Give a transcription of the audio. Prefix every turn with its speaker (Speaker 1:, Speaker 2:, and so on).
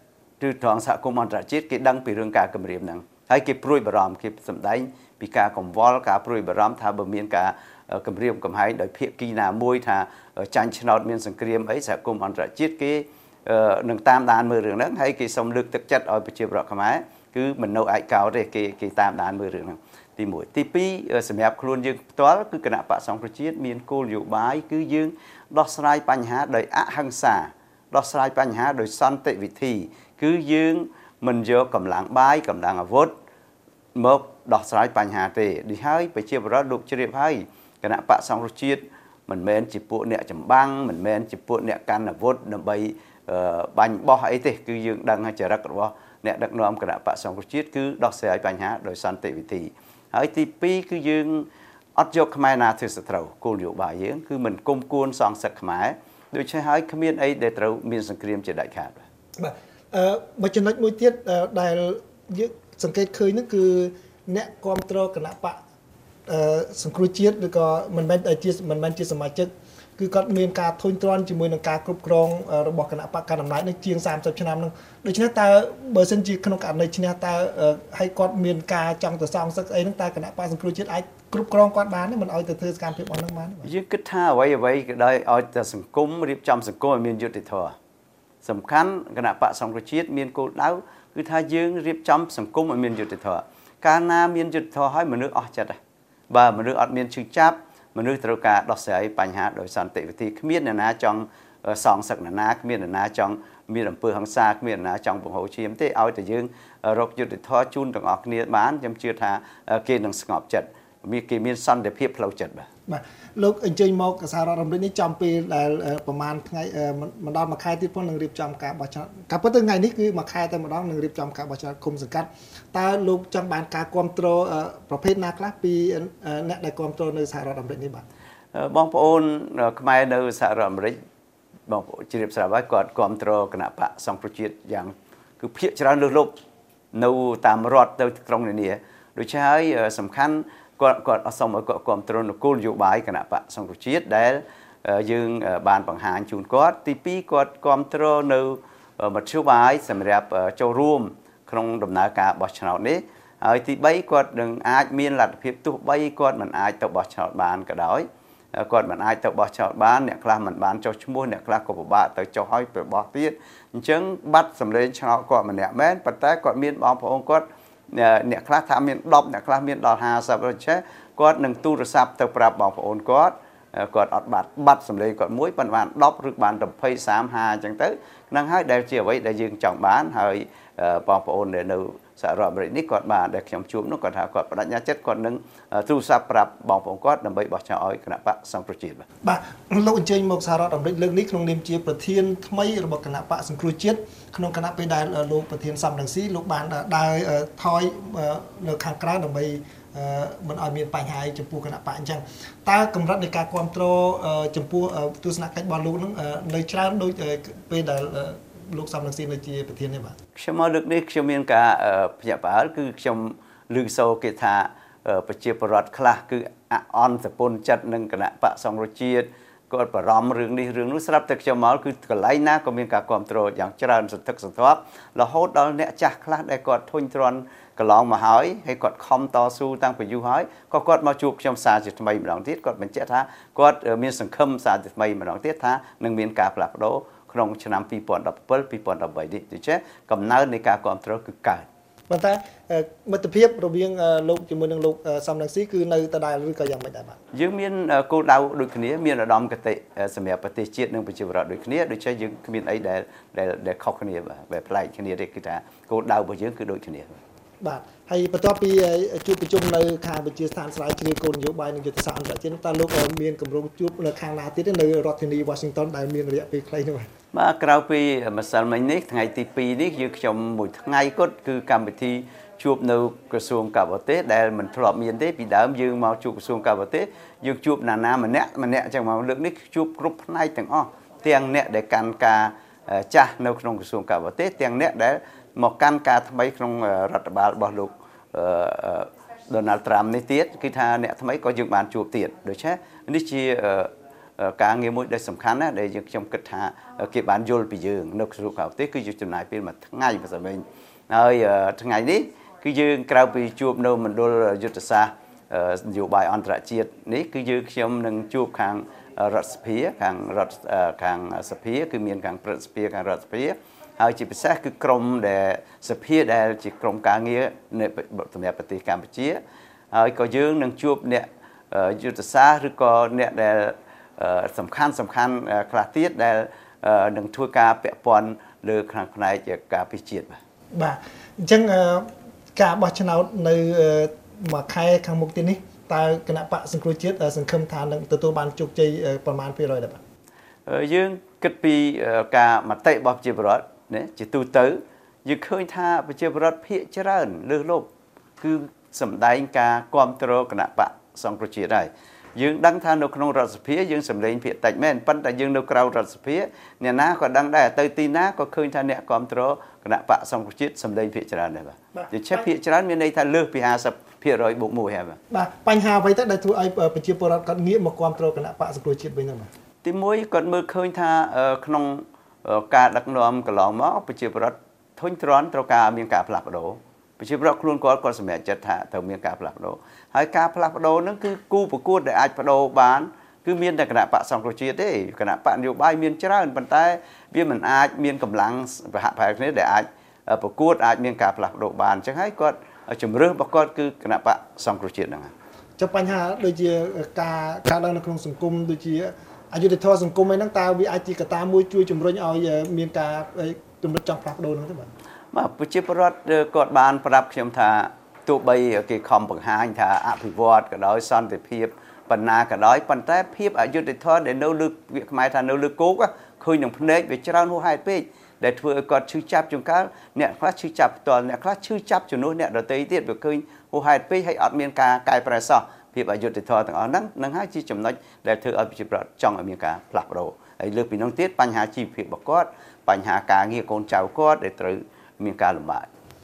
Speaker 1: គឺត្រង់សហគមន៍អន្តរជាតិគេដឹងពីរឿងការគម្រាមហ្នឹង ហើយគេព្រួយបារម្ភគេសម្ដែងពីការកង្វល់ការព្រួយបារម្ភថាបើមានការគម្រាមកំហែងដោយភាគីណាមួយថាចាញ់ឆ្នោតមានសង្គ្រាមអីសហគមន៍អន្តរជាតិគេនឹងតាមដានមើលរឿងហ្នឹងហើយគេសូមលើកទឹកចិត្តឲ្យប្រជាពលរដ្ឋខ្មែរគឺមិននៅឯកោទេគេគេតាមដានមើលរឿងហ្នឹងទី1ទី2សម្រាប់ខ្លួនយើងផ្ទាល់គឺគណៈបកសង្គ្រោះជាតិមានគោលនយោបាយគឺយើងដោះស្រាយបញ្ហាដោយអហិង្សាដោះស្រាយបញ្ហាដោយសន្តិវិធី គឺយើង មិនយកកម្លាំងបាយកម្លាំងអាវុធមកដោះស្រាយបញ្ហាទេនេះហើយប្រជាពលរដ្ឋលោកជ្រាបហើយគណៈបកសង្គ្រោះជាតិមិនមែនជាពួកអ្នកចម្បាំងមិនមែនជាពួកអ្នកកាន់អាវុធដើម្បីបាញ់បោះអីទេគឺយើងដឹងចរិតរបស់អ្នកដឹកនាំគណៈបកសង្គ្រោះជាតិគឺដោះស្រាយបញ្ហាដោយសន្តិវិធី ហើយទី2គឺយើងអត់យកខ្មែរណាធ្វើសត្រូវគោលនយោបាយយើងគឺមិនគុំគួនសងសឹកខ្មែរដូច្នេះហើយគ្មានអីដែលត្រូវមានសង្គ្រាមជាដាច់ខាត
Speaker 2: បាទ អឺមួយចំណុចមួយទៀតដែលយើងសង្កេតឃើញហ្នឹងគឺអ្នកគ្រប់គ្រងគណៈបកអឺសង្គ្រោះជាតិឬក៏មិនមែនជាមិនមែនជាសមាជិកគឺគាត់មានការធុញទ្រាន់ជាមួយនឹងការគ្រប់គ្រងរបស់គណៈបកកណ្ដាលអំណាចនេះជាង30ឆ្នាំហ្នឹងដូច្នេះតើបើសិនជាក្នុងករណីឈ្នះតើឲ្យគាត់មានការចង់ទៅសងសឹកអីហ្នឹងតើគណៈបកសង្គ្រោះជាតិអាចគ្រប់គ្រងគាត់បានមិនឲ្យទៅធ្វើសកម្មភាពរបស់ហ្នឹងបាន
Speaker 1: យើងគិតថាអ្វីអ្វីក៏ដោយឲ្យតែសង្គមរៀបចំសង្គមឲ្យមានយុត្តិធម៌ សំខាន់គណៈបកសង្គ្រោះជាតិមានគោលដៅគឺថាយើងរៀបចំសង្គមឲ្យមានយុត្តិធម៌កាលណាមានយុត្តិធម៌ហើយមនុស្សអស់ចិត្តហើយបើមនុស្សអត់មានឈឺចាប់មនុស្សត្រូវការដោះស្រាយបញ្ហាដោយសន្តិវិធីគ្មានអ្នកណាចង់សងសឹកអ្នកណាគ្មានអ្នកណាចង់មានអំពើហិង្សាគ្មានអ្នកណាចង់បង្ហូរឈាមទេឲ្យតែយើងរកយុត្តិធម៌ជូនទាំងអស់គ្នាបានខ្ញុំជឿថាគេនឹងស្ងប់ចិត្តមានគេមានសន្តិភាពផ្លូវចិត្តបាទ
Speaker 2: បាទលោកអញ្ជើញមកសហរដ្ឋអាមេរិកនេះចំពេលដែលប្រហែលថ្ងៃមិនដល់មួយខែទៀតផងនឹងរៀបចំការបោះឆ្នោតការពិតទៅថ្ងៃនេះគឺមួយខែតែម្ដងនឹងរៀបចំការបោះឆ្នោតគុំសង្កាត់តើលោកចង់បានការគ្រប់គ្រងប្រភេទណាខ្លះពីអ្នកដែលគ្រប់គ្រងនៅសហរដ្ឋអាមេរិកនេះបាទ
Speaker 1: បងប្អូនខ្មែរនៅសហរដ្ឋអាមេរិកបងប្អូនជ្រាបស្រាប់ហើយគាត់គ្រប់គ្រងគណៈបកសង្គ្រោះជាតិយ៉ាងគឺភាកច្រើនលើសលប់នៅតាមរដ្ឋទៅក្រុងនានាដូច្នេះហើយសំខាន់ គាត់គាត់អសូមឲ្យគាត់គ្រប់គ្រងនគោលនយោបាយគណៈបកសង្គ្រោះជាតិដែលយើងបានបង្ហាញជូនគាត់ទី2គាត់គ្រប់គ្រងនៅមធ្យោបាយសម្រាប់ចូលរួមក្នុងដំណើរការបោះឆ្នោតនេះហើយទី3គាត់នឹងអាចមានលទ្ធភាពទោះបីគាត់មិនអាចទៅបោះឆ្នោតបានក៏ដោយគាត់មិនអាចទៅបោះឆ្នោតបានអ្នកខ្លះមិនបានចុះឈ្មោះអ្នកខ្លះក៏ពិបាកទៅចុះឲ្យទៅបោះទៀតអញ្ចឹងបាត់សម្លេងឆ្នោតគាត់ម្នាក់មែនប៉ុន្តែគាត់មានបងប្អូនគាត់ អ្នកខ្លះថាមាន10អ្នកខ្លះមានដល់50ដូចចេះគាត់នឹងទូរស័ព្ទទៅប្រាប់បងប្អូនគាត់គាត់អត់បាត់បាត់សម្លេងគាត់មួយប៉ុន្តែបាន10ឬបាន20 30 50អញ្ចឹងទៅនឹងហើយដែលជាអ្វីដែលយើងចង់បានហើយ បងប្អូនដែលនៅសហរដ្ឋអាមេរិកនេះគាត់បានដែលខ្ញុំជួបនោះគាត់ថាគាត់បដិញ្ញាចិត្តគាត់នឹងទូរស័ព្ទប្រាប់បងប្អូនគាត់ដើម្បីបោះឆ្នោតឲ្យគណៈបកសង្គ្រោះជាតិ
Speaker 2: បាទបាទលោកអញ្ជើញមកសហរដ្ឋអាមេរិកលើកនេះក្នុងនាមជាប្រធានថ្មីរបស់គណៈបកសង្គ្រោះជាតិក្នុងគណៈពេលដែលលោកប្រធានសំរងស៊ីលោកបានដើរថយនៅខាងក្រៅដើម្បីមិនឲ្យមានបញ្ហាចំពោះគណៈបកអញ្ចឹងតើកម្រិតនៃការគ្រប់គ្រងចំពោះទស្សនកិច្ចរបស់លោកនឹងនៅច្រើនដូចពេលដែល លោកសំរងស៊ីនៅជាប្រធាននេះបាទ
Speaker 1: ខ្ញុំមកលើកនេះខ្ញុំមានការភ្ញាក់ផ្អើលគឺខ្ញុំលើកសូគេថាប្រជាពលរដ្ឋខ្លះគឺអន្តពុនចិត្តនឹងគណៈបកសង្គ្រោះជាតិគាត់បារម្ភរឿងនេះរឿងនោះស្រាប់តែខ្ញុំមកគឺកន្លែងណាក៏មានការគ្រប់គ្រងយ៉ាងច្រើនសន្ធឹកសន្ធាប់រហូតដល់អ្នកចាស់ខ្លះដែលគាត់ធុញទ្រាន់កន្លងមកហើយហើយគាត់ខំតស៊ូតាំងពីយូរហើយក៏គាត់មកជួបខ្ញុំសារជាថ្មីម្ដងទៀតគាត់បញ្ជាក់ថាគាត់មានសង្ឃឹមសារជាថ្មីម្ដងទៀតថានឹងមានការផ្លាស់ប្ដូរ ក្នុងឆ្នាំ2017 2018នេះដូច្នេះកំណើននៃការគ្រប់គ្រងគឺកើត
Speaker 2: ប៉ុន្តែមិត្តភាពរវាងលោកជាមួយនឹងលោកសំរងស៊ីគឺនៅដដែលឬក៏យ៉ាងម៉េចដែរបាទ
Speaker 1: យើងមានគោលដៅដូចគ្នាមានឧត្តមគតិសម្រាប់ប្រទេសជាតិនិងប្រជាពលរដ្ឋដូចគ្នាដូច្នេះយើងគ្មានអីដែលដែលខុសគ្នាបាទប្លែកគ្នាទេគឺថាគោលដៅរបស់យើងគឺដូចគ្នា
Speaker 2: បាទ ហើយបន្ទាប់ពីជួបប្រជុំនៅខាងវិទ្យាស្ថានស្រាវជ្រាវគោលនយោបាយនិងយុទ្ធសាស្ត្រអន្តរជាតិតើលោកមានគម្រោងជួបនៅខាងណាទៀតនៅរដ្ឋធានី Washington ដែលមានរយៈពេលខ្លីនោះបាទ
Speaker 1: បាទក្រៅពីម្សិលមិញនេះថ្ងៃទី2នេះយើងខ្ញុំមួយថ្ងៃគត់គឺកម្មវិធីជួបនៅក្រសួងការបរទេសដែលមិនធ្លាប់មានទេពីដើមយើងមកជួបក្រសួងការបរទេសយើងជួបណានាម្នាក់ម្នាក់អញ្ចឹងមកលើកនេះជួបគ្រប់ផ្នែកទាំងអស់ទាំងអ្នកដែលកាន់ការចាស់នៅក្នុងក្រសួងការបរទេសទាំងអ្នកដែល មកកាន់ការថ្មីក្នុងរដ្ឋបាលរបស់លោក Donald Trump នេះទៀតគឺថាអ្នកថ្មីក៏យើងបានជួបទៀតដូច្នេះនេះជាការងារមួយដែលសំខាន់ណាស់ដែលយើងខ្ញុំគិតថាគេបានយល់ពីយើងនៅក្រសួងការបរទេសគឺយើងចំណាយពេលមួយថ្ងៃម្សិលមិញហើយថ្ងៃនេះគឺយើងក្រៅពីជួបនៅមណ្ឌលយុទ្ធសាស្ត្រនយោបាយអន្តរជាតិនេះគឺយើងខ្ញុំនឹងជួបខាងរដ្ឋសភាខាងរដ្ឋខាងសភាគឺមានខាងព្រឹទ្ធសភាខាងរដ្ឋសភា ហើយជាពិសេសគឺក្រមដែលសភាដែលជាក្រមការងារនៅសម្រាប់ប្រទេសកម្ពុជាហើយក៏យើងនឹងជួបអ្នកយុទ្ធសាស្ត្រឬក៏អ្នកដែលសំខាន់សំខាន់ខ្លះទៀតដែលនឹងធ្វើការពាក់ព័ន្ធលើខាងផ្នែកការពិជាតិបាទ
Speaker 2: បាទអញ្ចឹងការបោះឆ្នោតនៅមួយខែខាងមុខទៀតនេះតើគណៈបកសង្គ្រោះជាតិសង្ឃឹមថានឹងទទួលបានជោគជ័យប្រមាណភាគរយដែរបាទ
Speaker 1: យើងគិតពីការមតិរបស់ប្រជាពលរដ្ឋ ណាជាទូទៅយើងឃើញថាប្រជាពលរដ្ឋភាគច្រើនលើសលប់គឺសម្ដែងការគ្រប់គ្រងគណៈបកសង្គ្រោះជាតិហើយយើងដឹងថានៅក្នុងរដ្ឋសភាយើងសម្លេងភាគតិចមែនប៉ុន្តែយើងនៅក្រៅរដ្ឋសភាអ្នកណាក៏ដឹងដែរទៅទីណាក៏ឃើញថាអ្នកគ្រប់គ្រងគណៈបកសង្គ្រោះជាតិសម្លេងភាគច្រើនដែរបាទជាឆេះភាគច្រើនមានន័យថាលើសពី50%បូក1ហើយបាទ
Speaker 2: បាទបញ្ហាអ្វីទៅដែលធ្វើឲ្យប្រជាពលរដ្ឋគាត់ងាកមកគ្រប់គ្រងគណៈបកសង្គ្រោះជាតិវិញហ្នឹងបាទ
Speaker 1: ទីមួយគាត់មើលឃើញថាក្នុង ការដឹកនាំកន្លងមកប្រជាពលរដ្ឋធុញទ្រាន់ត្រូវការមានការផ្លាស់ប្ដូរប្រជាពលរដ្ឋខ្លួនគាត់គាត់សម្រេចចិត្តថាត្រូវមានការផ្លាស់ប្ដូរហើយការផ្លាស់ប្ដូរហ្នឹងគឺគូប្រកួតដែលអាចបដូរបានគឺមានតែគណៈបកសង្គ្រោះជាតិទេគណៈបកនយោបាយមានច្រើនប៉ុន្តែ វាមិនអាចមានកម្លាំងប្រហាក់ប្រហែលគ្នាដែលអាចប្រកួតអាចមានការផ្លាស់ប្ដូរបានអញ្ចឹងហើយគាត់ជំរឿសរបស់គាត់គឺគណៈបកសង្គ្រោះជាតិហ្នឹង
Speaker 2: ចុះបញ្ហាដូចជាការកើតឡើងនៅក្នុងសង្គមដូចជា អយុធធម៌សង្គមអីហ្នឹងតើវាអាចជាកត្តាមួយជួយជំរុញឲ្យមានការជំរិតចង់ផ្លាស់ប្ដូរហ្នឹងទេបាទ
Speaker 1: បាទប្រជាពលរដ្ឋគាត់បានប្រាប់ខ្ញុំថាទោះបីគេខំបង្ហាញថាអភិវឌ្ឍក៏ដោយសន្តិភាពបណ្ណាក៏ដោយប៉ុន្តែភាពអយុត្តិធម៌ដែលនៅលើវាខ្មែរថានៅលើគោកឃើញនឹងភ្នែកវាច្រើនហួសហេតុពេកដែលធ្វើឲ្យគាត់ឈឺចាប់ជួនកាលអ្នកខ្លះឈឺចាប់ផ្ទាល់អ្នកខ្លះឈឺចាប់ជំនួសអ្នកដទៃទៀតវាឃើញហួសហេតុពេកហើយអត់មានការកែប្រែសោះ ភាពអយុត្តិធម៌ទាំងអស់ហ្នឹងនឹងហើយជាចំណុចដែលធ្វើឲ្យប្រជាប្រដ្ឋចង់ឲ្យមានការផ្លាស់ប្ដូរហើយលើពីនោះទៀតបញ្ហាជីវភាពរបស់គាត់បញ្ហាការងារកូនចៅគាត់ដែលត្រូវមានការលំបាក